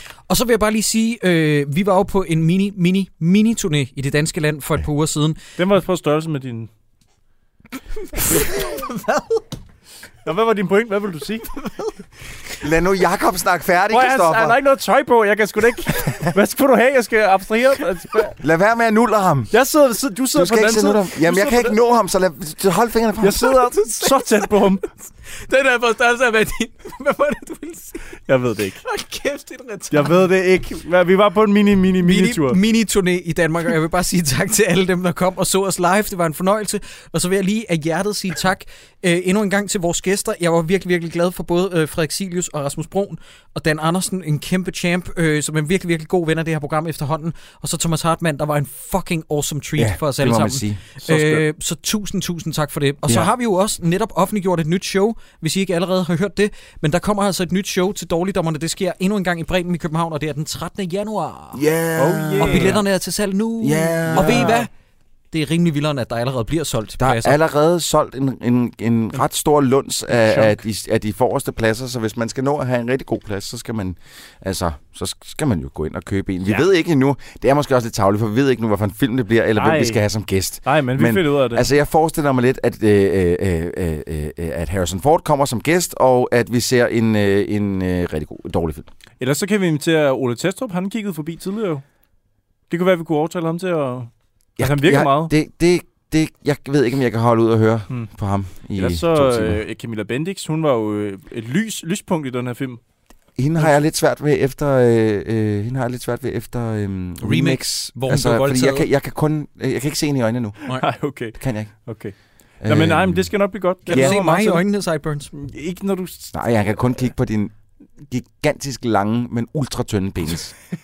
Og så vil jeg bare lige sige, øh, vi var jo på en mini, mini, mini turné i det danske land for et par uger siden. Den var på størrelse med din... Nå, hvad var din point? Hvad vil du sige? Lad nu Jakob snakke færdig, Prøv, at- han, Kristoffer. han har ikke noget tøj på. Jeg kan sgu da ikke... Hvad skal du have? Jeg skal abstrahere. Lad være med at nulle ham. Jeg sidder, ved siden- du sidder du skal på den ikke anden side. sidde Du ham. Jamen, sidder jeg kan på ikke den- nå ham, så lad, hold fingrene fra Jeg sidder så tæt på ham. Den er på størrelse af hvad din... Hvad var det, du ville sige? Jeg ved det ikke. Hold kæft, det er Jeg ved det ikke. Hvad- Vi var på en mini, mini, mini tur. mini-turné i Danmark, og jeg vil bare sige tak til alle dem, der kom og så os live. Det var en fornøjelse. Og så vil jeg lige af hjertet sige tak øh, endnu en gang til vores gæster. Jeg var virkelig, virkelig glad for både øh, Frederik Silius og Rasmus Broen, og Dan Andersen, en kæmpe champ, øh, som er en virkelig, virkelig god ven af det her program efterhånden. Og så Thomas Hartmann, der var en fucking awesome treat Ja, for os det alle må sammen. man sige. Så skønt. Øh, så tusind, tusind tak for det. Og så Ja. har vi jo også netop offentliggjort et nyt show, hvis I ikke allerede har hørt det. Men der kommer altså et nyt show til Dårligdommerne. Det sker endnu en gang i Bremen i København, og det er den 13. januar. Yeah. Oh, yeah. Og billetterne er til salg nu. Yeah. Og ved I hvad? Det er rimelig vildere, end at der allerede bliver solgt. Der er altså. pladser. allerede solgt en, en, Mm. en ret stor lunds af, af, de, af de forreste pladser, så hvis man skal nå at have en rigtig god plads, så skal man, altså, så skal man jo gå ind og købe en. Vi Ja. ja. ved ikke endnu, det er måske også lidt tavligt, for vi ved ikke nu, hvilken film det bliver, eller Nej. hvem vi skal have som gæst. Nej, men vi finder ud af det. Altså, jeg forestiller mig lidt, at, øh, øh, øh, øh, øh, at Harrison Ford kommer som gæst, og at vi ser en, øh, en øh, rigtig god, dårlig film. Ellers så kan vi invitere Ole Testrup. Han kiggede forbi tidligere jo. Det kunne være, at vi kunne overtale ham til at... Jeg, Altså, han virker jeg, meget. Det, det, det, jeg ved ikke, om jeg kan holde ud og høre hmm. på ham i Ellers to så timer. øh, Camilla Bendix, hun var jo øh, et lys, lyspunkt i den her film. Hende har jeg lidt svært ved efter øh, øh, hende har jeg lidt svært ved efter øh, remix, Altså, hvor hun blev fordi jeg voldtaget. kan, jeg kan kun øh, jeg kan ikke se hende i øjnene nu. Nej, okay. Det kan jeg ikke. Øhm, Okay. Nå, Øh, men nej, men det skal nok blive godt. Kan du Jeg se glæder mig i til det. øjnene, Sideburns? Ikke når du... Nej, jeg kan kun kigge på din gigantisk lange, men ultratynde penis.